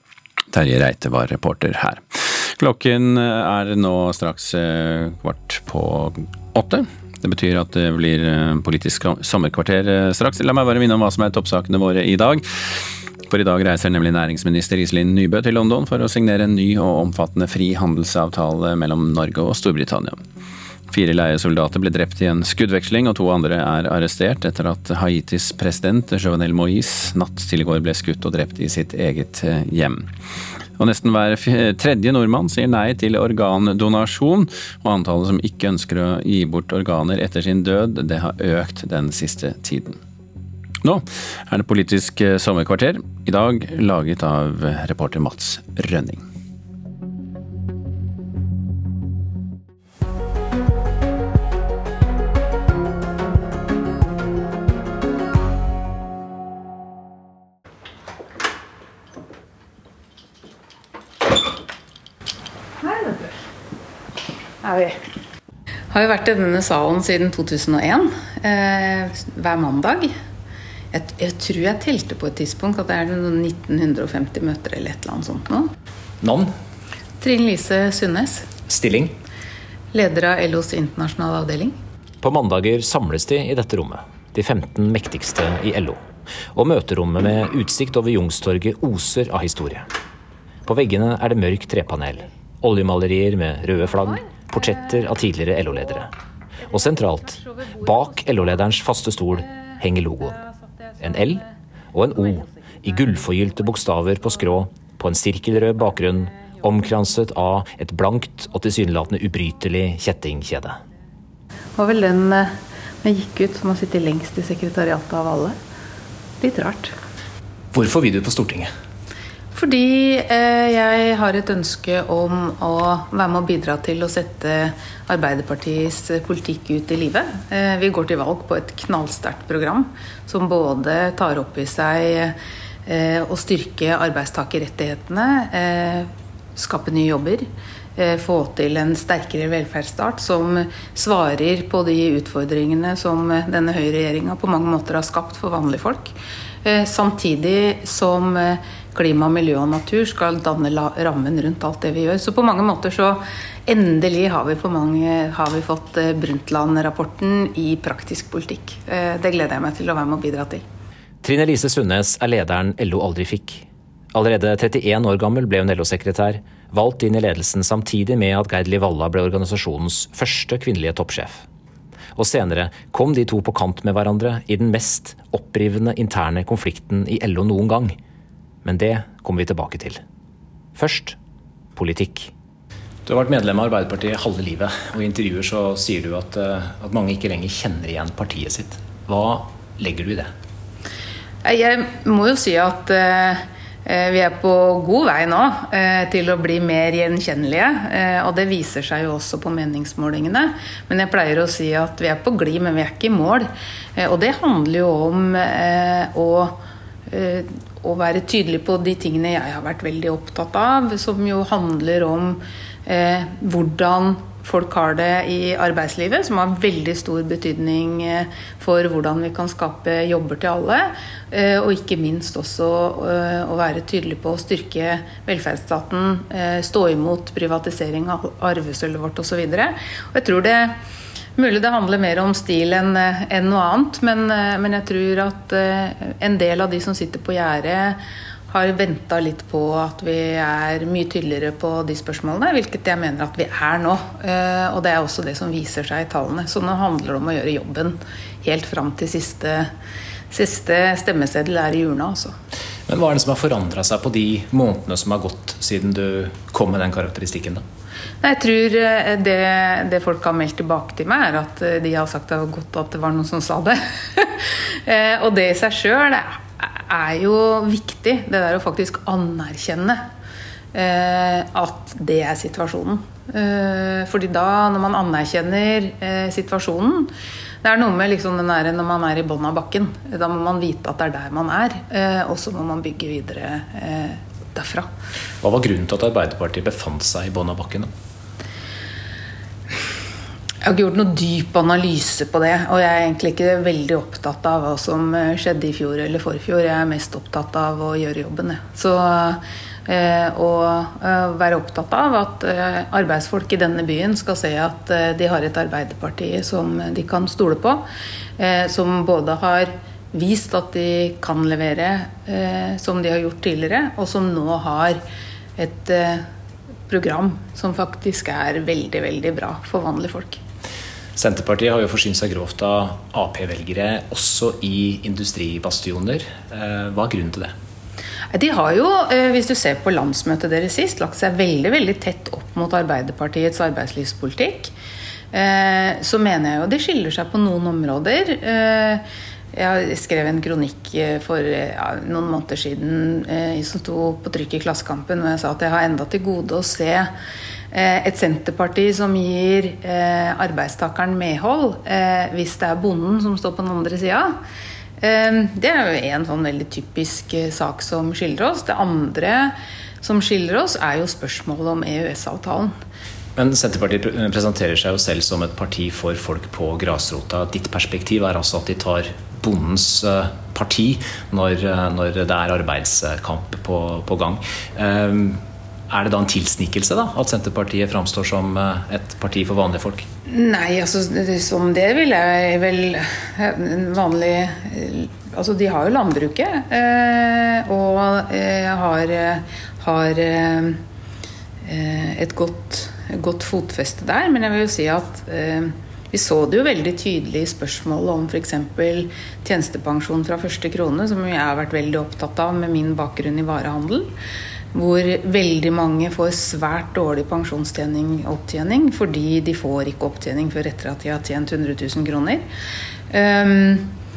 Terje Reite var reporter her. Klokken er nå straks eh, kvart på åtte. Det betyr at det blir eh, politisk sommerkvarter eh, straks. La meg bare minne om hva som er toppsakene våre i dag. For i dag reiser nemlig næringsminister Iselin Nybø til London for å signere en ny og omfattende frihandelsavtale mellom Norge og Storbritannia. Fire leiesoldater ble drept i en skuddveksling, og to andre er arrestert etter at Haitis president Jovenel Moïse natt til i går ble skutt og drept i sitt eget eh, hjem. Og nesten hver tredje nordmann sier nei til organdonasjon, og antallet som ikke ønsker å gi bort organer etter sin død, det har økt den siste tiden. Nå er det Politisk sommerkvarter, i dag laget av reporter Mats Rønning. Er vi. Har jo vært i denne salen siden 2001, eh, hver mandag. Jeg, jeg, tror jeg telte på et tidspunkt at det er 1950 møter eller et eller annet sånt nå. Navn? Trine Lise Sundnes. Stilling? Leder av LOs internasjonale avdeling. På mandager samles de i dette rommet, de 15 mektigste i LO. Og møterommet med utsikt over Jungstorget oser av historie. På veggene er det mørkt trepanel, oljemalerier med røde flagg, portretter av tidligere LO-ledere. Og sentralt, bak LO-lederens faste stol, henger logoen. En L og en O i gullforgylte bokstaver på skrå på en sirkelrød bakgrunn, omkranset av et blankt og tilsynelatende ubrytelig kjettingkjede. Det var vel den eh, jeg gikk ut som har sittet lengst i sekretariatet av alle. Litt rart. Hvorfor vil du på Stortinget? Fordi eh, jeg har et ønske om å være med og bidra til å sette Arbeiderpartiets politikk ut i livet. Eh, vi går til valg på et knallsterkt program som både tar opp i seg eh, å styrke arbeidstakerrettighetene, skape nye jobber, få til en sterkere velferdsstat som svarer på de utfordringene som denne høyreregjeringa på mange måter har skapt for vanlige folk. Samtidig som klima, miljø og natur skal danne rammen rundt alt det vi gjør. Så på mange måter så endelig har vi, mange, har vi fått eh, Brundtland-rapporten i praktisk politikk. Eh, det gleder jeg meg til å være med og bidra til. Trine Lise Sundnes er lederen LO aldri fikk. Allerede 31 år gammel ble hun LO-sekretær, valgt inn i ledelsen samtidig med at Gerd Livalla ble organisasjonens første kvinnelige toppsjef. Og senere kom de to på kant med hverandre i den mest opprivende interne konflikten i LO noen gang. Men det kommer vi tilbake til. Først politikk. Du har vært medlem av Arbeiderpartiet halve livet, og i intervjuer så sier du at, eh, at mange ikke lenger kjenner igjen partiet sitt. Hva legger du i det? Jeg må jo si at uh, vi er på god vei nå til å bli mer gjenkjennelige. Og det viser seg jo også på meningsmålingene. Men jeg pleier å si at vi er på glid, men vi er ikke i mål. og det handler jo om å å være tydelig på de tingene jeg har vært veldig opptatt av, som jo handler om eh, hvordan folk har det i arbeidslivet, som har veldig stor betydning eh, for hvordan vi kan skape jobber til alle. Eh, og ikke minst også eh, å være tydelig på å styrke velferdsstaten, stå imot privatisering av arvesølvet vårt osv. Jeg tror det Mulig det handler mer om stil enn en noe annet, men, men, jeg tror at en del av de som sitter på gjerdet, har venta litt på at vi er mye tydeligere på de spørsmålene, hvilket jeg mener at vi er nå. Eh, og det er også det som viser seg i tallene. Så nå handler det om å gjøre jobben helt fram til siste, siste stemmeseddel er i urna. Altså. Men hva er det som har forandra seg på de månedene som har gått siden du kom med den karakteristikken? da? Jeg tror eh, det, det, folk har meldt tilbake til meg, er at eh, de har sagt det var godt at det var noen som sa det. og det i seg sjøl er jo viktig, det der å faktisk anerkjenne eh, at det er situasjonen. Eh, fordi da, når man anerkjenner eh, situasjonen Det er noe med liksom den der, når man er i bunnen av bakken. Da må man vite at det er der man er, eh, og så må man bygge videre eh, derfra. Hva var grunnen til at Arbeiderpartiet befant seg i bånn av bakken? Jeg har ikke gjort noe dyp analyse på det. Og jeg er egentlig ikke veldig opptatt av hva som eh, skjedde i fjor eller forfjor. Jeg er mest opptatt av å gjøre jobben. Så eh, å eh, være opptatt av at arbeidsfolk i denne byen skal se at de har et Arbeiderparti som de kan stole på. Eh, som både har vist at de kan levere som de har gjort tidligere, og som nå har et program som faktisk er veldig, veldig bra for vanlige folk. Senterpartiet har jo forsynt seg grovt av Ap-velgere også i industribastioner. Eh, hva er grunnen til det? De har jo, eh, hvis du ser på landsmøtet deres sist, lagt seg veldig veldig tett opp mot Arbeiderpartiets arbeidslivspolitikk. Eh, så mener jeg jo de skiller seg på noen områder. Jeg skrev en kronikk for ja, noen måneder siden som sto på trykk i Klassekampen, hvor jeg sa at jeg har enda til gode å se Eh, et Senterparti som gir eh, arbeidstakeren medhold eh, hvis det er bonden som står på den andre sida. Det er jo en sånn veldig typisk sak som skiller oss. Det andre som skiller oss, er jo spørsmålet om EØS-avtalen. Men Senterpartiet presenterer seg jo selv som et parti for folk på grasrota. Ditt perspektiv er altså at de tar bondens parti når, når det er arbeidskamp på, på gang. Er det da en tilsnikelse da, at Senterpartiet framstår som eh, et parti for vanlige folk? Nei, altså som det vil jeg vel vanlig eh, Altså de har jo landbruket eh, og har, har et godt, godt, fotfeste der. Men jeg vil jo si at vi så det jo veldig tydelig i spørsmålet om f.eks. tjenestepensjon fra første krone, som jeg har vært veldig opptatt av med min bakgrunn i varehandel hvor veldig mange får svært dårlig pensjonsopptjening fordi de får ikke opptjening før etter at de har tjent 100 000 kroner. Um,